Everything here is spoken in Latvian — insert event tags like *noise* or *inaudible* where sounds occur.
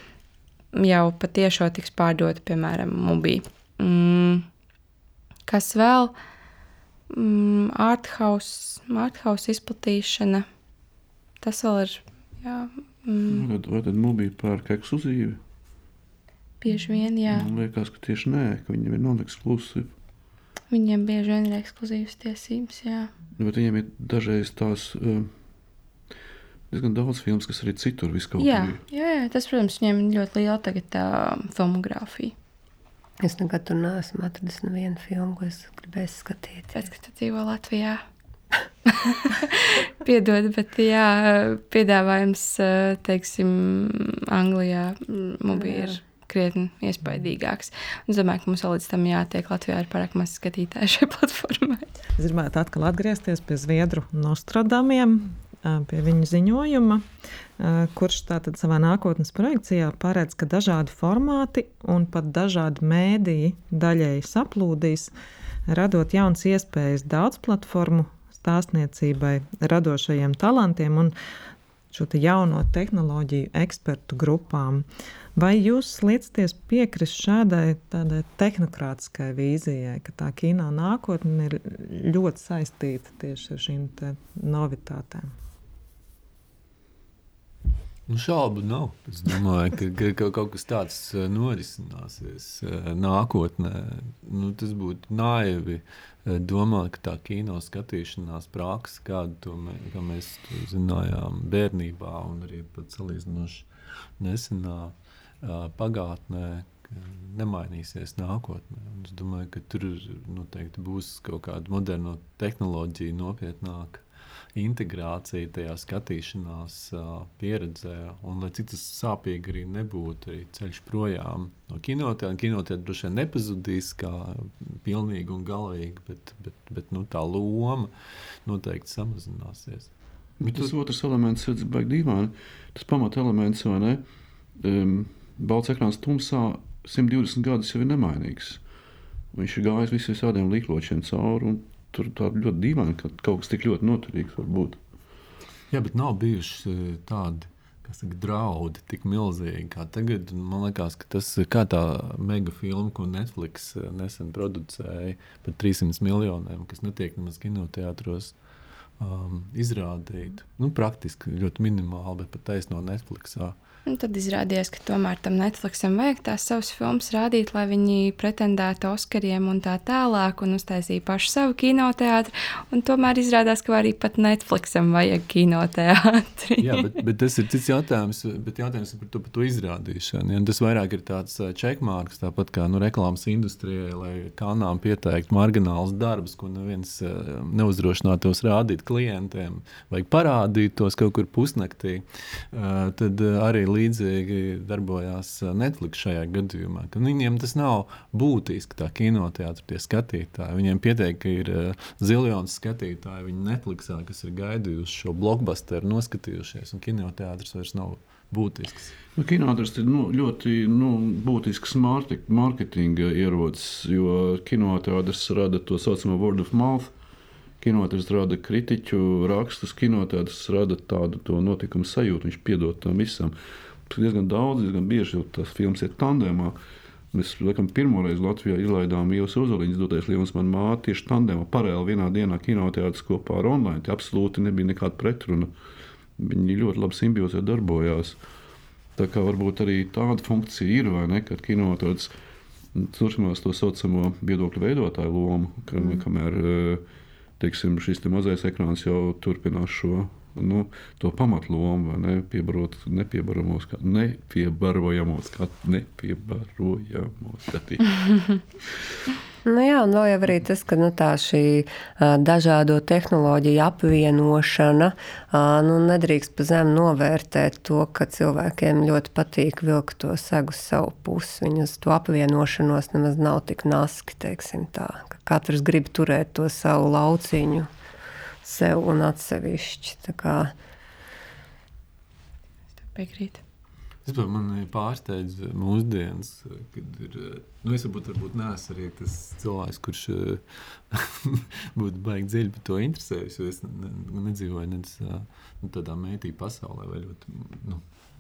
jau patiešo tiks pārdota, piemēram, Mubija. Mm, kas vēl? Mm, arthouse, arthouse izplatīšana. Tas vēl ir. Jā, Mm. Vai, vai tad mūbija pērk ekskluzīvi? Bieži vien, jā. Man liekas, ka tieši nē, ka viņiem ir non-ekskluzīvi. Viņiem bieži vien ir ekskluzīvas tiesības, jā. Bet viņiem ir dažreiz tās uh, diezgan daudz filmas, kas arī citur viskaut jā, jā, jā, tas, protams, viņiem ir ļoti liela tagad tā filmogrāfija. Es nekad tur neesmu atradis nevienu filmu, ko es gribēju skatīties. Pēc, ka tu dzīvo Latvijā. *laughs* Piedod, bet jā, piedāvājums, teiksim, Anglijā ir krietni iespaidīgāks. Es domāju, ka mums vēl līdz tam jātiek Latvijā ar pārāk maz skatītāju šai *laughs* platformai. Es gribētu atkal atgriezties pie Zviedru Nostradamiem, pie viņa ziņojuma, kurš tātad savā nākotnes projekcijā paredz, ka dažādi formāti un pat dažādi mēdīji daļēji saplūdīs, radot jaunas iespējas daudz platformu stāstniecībai, radošajiem talantiem un šo te jauno tehnoloģiju ekspertu grupām. Vai jūs liecaties piekrist šādai tādai tehnokrātiskai vīzijai, ka tā kino nākotne ir ļoti saistīta tieši ar šīm novitātēm? Nu, šaubu nav. Es domāju, ka, ka, ka kaut kas tāds eh, norisināsies eh, nākotnē. Nu, tas būtu naivi eh, domāt, ka tā kino skatīšanās praksa, kādu mē, kā mēs to zinājām bērnībā un arī pat salīdzinoši nesenā pagātnē, nemainīsies nākotnē. Un es domāju, ka tur noteikti būs kaut kāda moderna tehnoloģija nopietnāka integrācija tajā skatīšanās pieredzē, un lai cik tas sāpīgi arī nebūtu, arī ceļš projām no kinoteātra. Kinoteātra droši vien nepazudīs kā pilnīgi un galīgi, bet, bet, bet nu, tā loma noteikti samazināsies. Bet tas otrs elements ir baigi dīvaini. Tas pamata elements, vai ne? Um, balts ekrāns tumsā 120 gadus jau ir nemainīgs. Viņš ir gājis visiem tādiem līkločiem cauri, un tur ļoti dīvaini, ka kaut kas tik ļoti noturīgs var būt. Jā, bet nav bijuši e, tādi. Saka, draudi tik milzīgi kā tagad. Man liekas, ka tas ir kā tā mega filma, ko Netflix e, nesen producēja par 300 miljoniem, kas netiek nemaz kinoteātros um, izrādīta. Nu, praktiski ļoti minimāli, bet pat taisno Netflixā. Un tad izrādījās, ka tomēr tam Netflixam vajag tās savas filmas rādīt, lai viņi pretendētu Oskariem un tā tālāk, un uztaisīja pašu savu kinoteātri. Tomēr izrādās, ka arī pat Netflixam vajag kinoteātri. Jā, bet, bet tas ir cits jautājums, bet jautājums ir par to, par to izrādīšanu. Ja? Tas vairāk ir tāds checkmarks, tāpat kā nu, reklāmas industrijai, lai kanām pieteiktu marginālus darbus, ko neviens neuzdrošinātos rādīt klientiem, vajag parādīt tos kaut kur pusnaktī. Tad arī līdzīgi darbojās Netflix šajā gadījumā. Viņiem tas nav būtiski, tā kinoteātris, tie skatītāji. Viņiem pietiek, ka ir ziljons skatītāji viņa Netflixā, kas ir gaidījuši šo blockbusteru, noskatījušies, un kinoteātris vairs nav būtisks. Nu, Kinoteātris ir nu, ļoti nu, būtisks mārketinga ierocis, jo kinoteātris rada to saucamo word of mouth. Kinoteātris rada kritiķu rakstus, kinoteātris rada tādu notikumu sajūtu, viņš piedod tam visam diezgan daudz, diezgan bieži jau tas filmas ir tandēmā. Mēs laikam, pirmo reizi Latvijā izlaidām Ielas Ozoliņas dotais Lielums man māte tieši tandēmā paralēli vienā dienā kinoteātris kopā ar online. Tie absolūti nebija nekāda pretruna. viņi ļoti labi simbiozē darbojās. Tā kā varbūt arī tāda funkcija ir, vai ne, kad kino tāds turpinās to saucamo viedokļu veidotāju lomu, ka, mm. kamēr teiksim, šis te mazais ekrāns jau turpinās šo nu, to pamatlomu, ne, piebarot nepiebaramos, kā nepiebarojamos, kā nepiebarojamos. *laughs* Nu jā, un vēl jau arī tas, ka nu, tā šī dažādo tehnoloģiju apvienošana nu, nedrīkst pa zemu novērtēt to, ka cilvēkiem ļoti patīk vilkt to segu savu pusi. Viņus to apvienošanos nemaz nav tik naski, teiksim tā. Ka katrs grib turēt to savu lauciņu sev un atsevišķi. Piekrīt. Vispār man pārsteidz mūsdienas, kad ir. Nu, es varbūt, varbūt neesmu arī tas cilvēks, kurš *laughs* būtu baigi dziļi par to interesējies. Es nedzīvoju nec, nu, tādā mētī pasaulē vai ļoti. Nu,